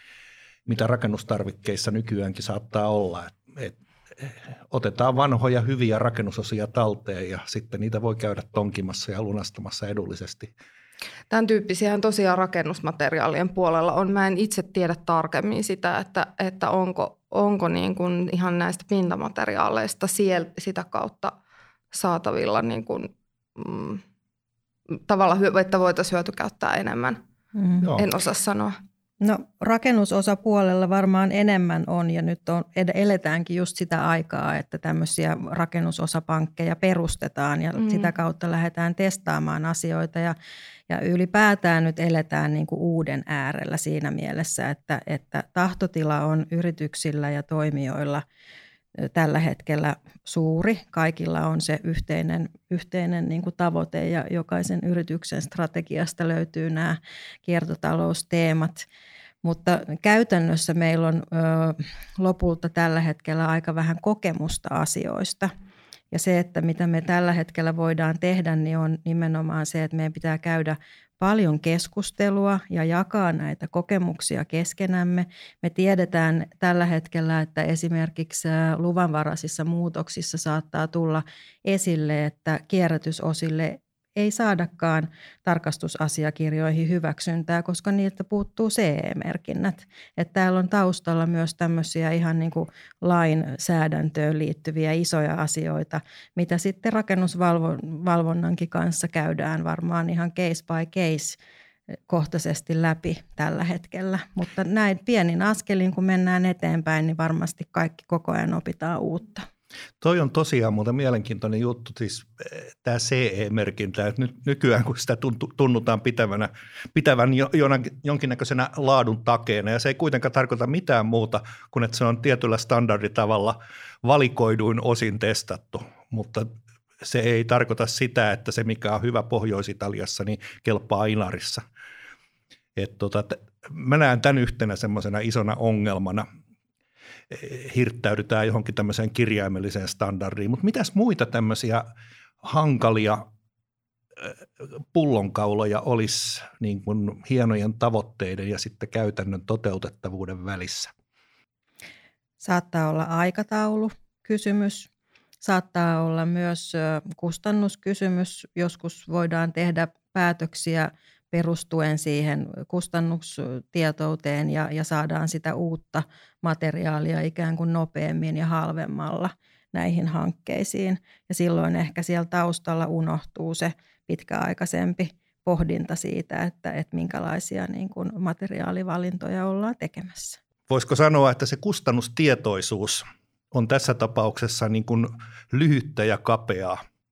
mitä rakennustarvikkeissa nykyäänkin saattaa olla. Et, otetaan vanhoja hyviä rakennusosia talteen ja sitten niitä voi käydä tonkimassa ja lunastamassa edullisesti. Tämän tyyppisiä tosiaan rakennusmateriaalien puolella on. Mä en itse tiedä tarkemmin sitä, että, että onko, onko niin kuin ihan näistä pintamateriaaleista sieltä, sitä kautta saatavilla niin kuin, mm, tavalla, että voitaisiin hyötykäyttää enemmän. Mm. En osaa sanoa. No rakennusosapuolella varmaan enemmän on ja nyt on, eletäänkin just sitä aikaa, että tämmöisiä rakennusosapankkeja perustetaan ja mm. sitä kautta lähdetään testaamaan asioita ja, ja ylipäätään nyt eletään niin kuin uuden äärellä siinä mielessä, että, että tahtotila on yrityksillä ja toimijoilla – tällä hetkellä suuri. Kaikilla on se yhteinen, yhteinen niin kuin tavoite ja jokaisen yrityksen strategiasta löytyy nämä kiertotalousteemat. Mutta käytännössä meillä on ö, lopulta tällä hetkellä aika vähän kokemusta asioista. Ja se, että mitä me tällä hetkellä voidaan tehdä, niin on nimenomaan se, että meidän pitää käydä paljon keskustelua ja jakaa näitä kokemuksia keskenämme. Me tiedetään tällä hetkellä, että esimerkiksi luvanvaraisissa muutoksissa saattaa tulla esille, että kierrätysosille ei saadakaan tarkastusasiakirjoihin hyväksyntää, koska niiltä puuttuu CE-merkinnät. Että täällä on taustalla myös tämmöisiä ihan niin kuin lainsäädäntöön liittyviä isoja asioita, mitä sitten rakennusvalvonnankin kanssa käydään varmaan ihan case by case kohtaisesti läpi tällä hetkellä. Mutta näin pienin askelin, kun mennään eteenpäin, niin varmasti kaikki koko ajan opitaan uutta. Toi on tosiaan muuten mielenkiintoinen juttu, siis eh, tämä CE-merkintä, että nyt nykyään kun sitä tunnutaan pitävänä, pitävän jonkinnäköisenä laadun takeena, ja se ei kuitenkaan tarkoita mitään muuta kuin, että se on tietyllä standarditavalla valikoiduin osin testattu, mutta se ei tarkoita sitä, että se mikä on hyvä Pohjois-Italiassa, niin kelpaa Inarissa. Et tota, mä näen tämän yhtenä semmoisena isona ongelmana – hirttäydytään johonkin tämmöiseen kirjaimelliseen standardiin. Mutta mitäs muita tämmöisiä hankalia pullonkauloja olisi niin kuin hienojen tavoitteiden ja sitten käytännön toteutettavuuden välissä? Saattaa olla aikataulu kysymys, saattaa olla myös kustannuskysymys. Joskus voidaan tehdä päätöksiä perustuen siihen kustannustietouteen ja, ja saadaan sitä uutta materiaalia ikään kuin nopeammin ja halvemmalla näihin hankkeisiin. Ja silloin ehkä siellä taustalla unohtuu se pitkäaikaisempi pohdinta siitä, että, että minkälaisia niin kuin materiaalivalintoja ollaan tekemässä. Voisiko sanoa, että se kustannustietoisuus on tässä tapauksessa niin kuin lyhyttä ja kapeaa?